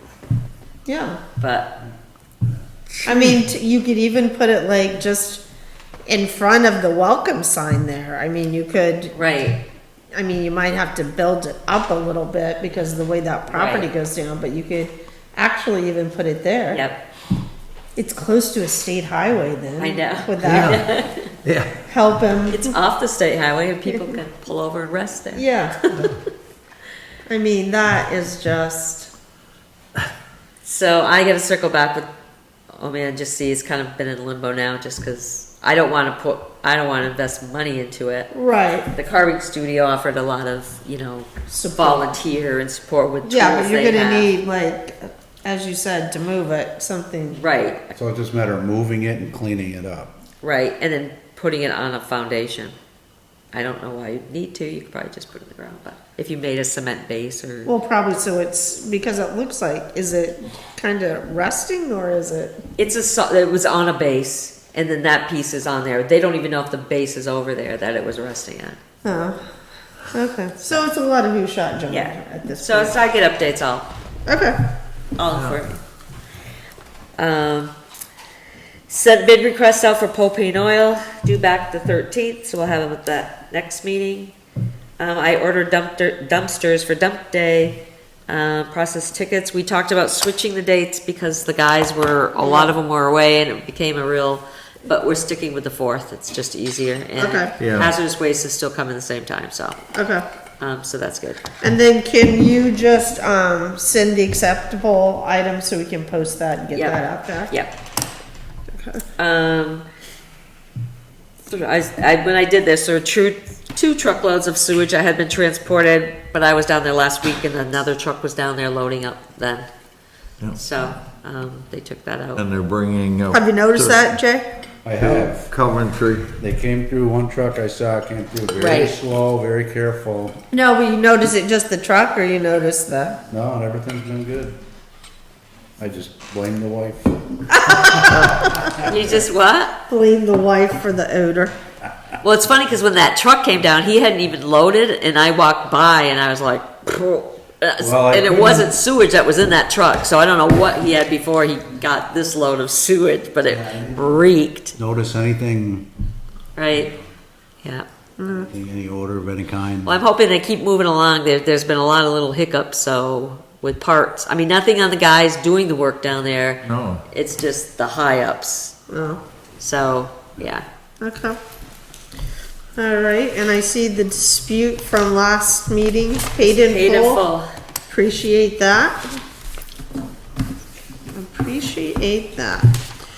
Yeah, but I mean, t- you could even put it like just in front of the welcome sign there. I mean, you could, right, I mean, you might have to build it up a little bit because of the way that property Right. goes down, but you could actually even put it there. yep, It's close to a state highway then. I know. Would that Yeah, help him? it's off the state highway and people can pull over and rest there. Yeah. I mean, that is just, So I gotta circle back with, oh man, just see, it's kind of been in limbo now just because I don't want to put, I don't want to invest money into it. right. The carving studio offered a lot of, you know, Support. volunteer and support with tools Yeah, but you're they gonna have. need like, as you said, to move it, something, Right, so it's just a matter of moving it and cleaning it up. Right, and then putting it on a foundation. I don't know why you'd need to, you could probably just put it in the ground, but if you made a cement base or, well, probably so it's, because it looks like, is it kinda resting or is it? it's a, so- it was on a base, and then that piece is on there. They don't even know if the base is over there that it was resting on. Oh, okay, so it's a lot of who shot John at this So point. as I get updates, I'll, Okay, I'll inform you. Um, sent bid requests out for propane oil, due back the thirteenth, so we'll have them at that next meeting. Um, I ordered dumpster, dumpsters for dump day, uh, process tickets. We talked about switching the dates because the guys were, a lot of them were away and it became a real, but we're sticking with the fourth, it's just easier. and Okay. Yeah. Hazardous waste is still coming the same time, so, okay. um, so that's good. And then can you just, um, send the acceptable item so we can post that and get Yeah. that out there? Yep. Um, so I, I, when I did this, there were two, two truckloads of sewage I had been transported, but I was down there last week and another truck was down there loading up then. Yeah. So, um, they took that out. And they're bringing. up Have you noticed the- that, Jay? I have, Coventry. they came through one truck I saw, came through very Right. slow, very careful. No, but you notice it just the truck or you notice the? No, and everything's been good. I just blame the wife. You just what? Blame the wife for the odor. Well, it's funny because when that truck came down, he hadn't even loaded and I walked by and I was like, Well, I and it couldn't- wasn't sewage that was in that truck, so I don't know what he had before he got this load of sewage, but it reeked. Notice anything, Right, yeah. any any odor of any kind? Well, I'm hoping they keep moving along. There, there's been a lot of little hiccups, so with parts, I mean, nothing on the guys doing the work down there. No. It's just the high ups. Oh, So, yeah. okay. All right, and I see the dispute from last meeting, paid in Paid in full. full. Appreciate that. Appreciate that.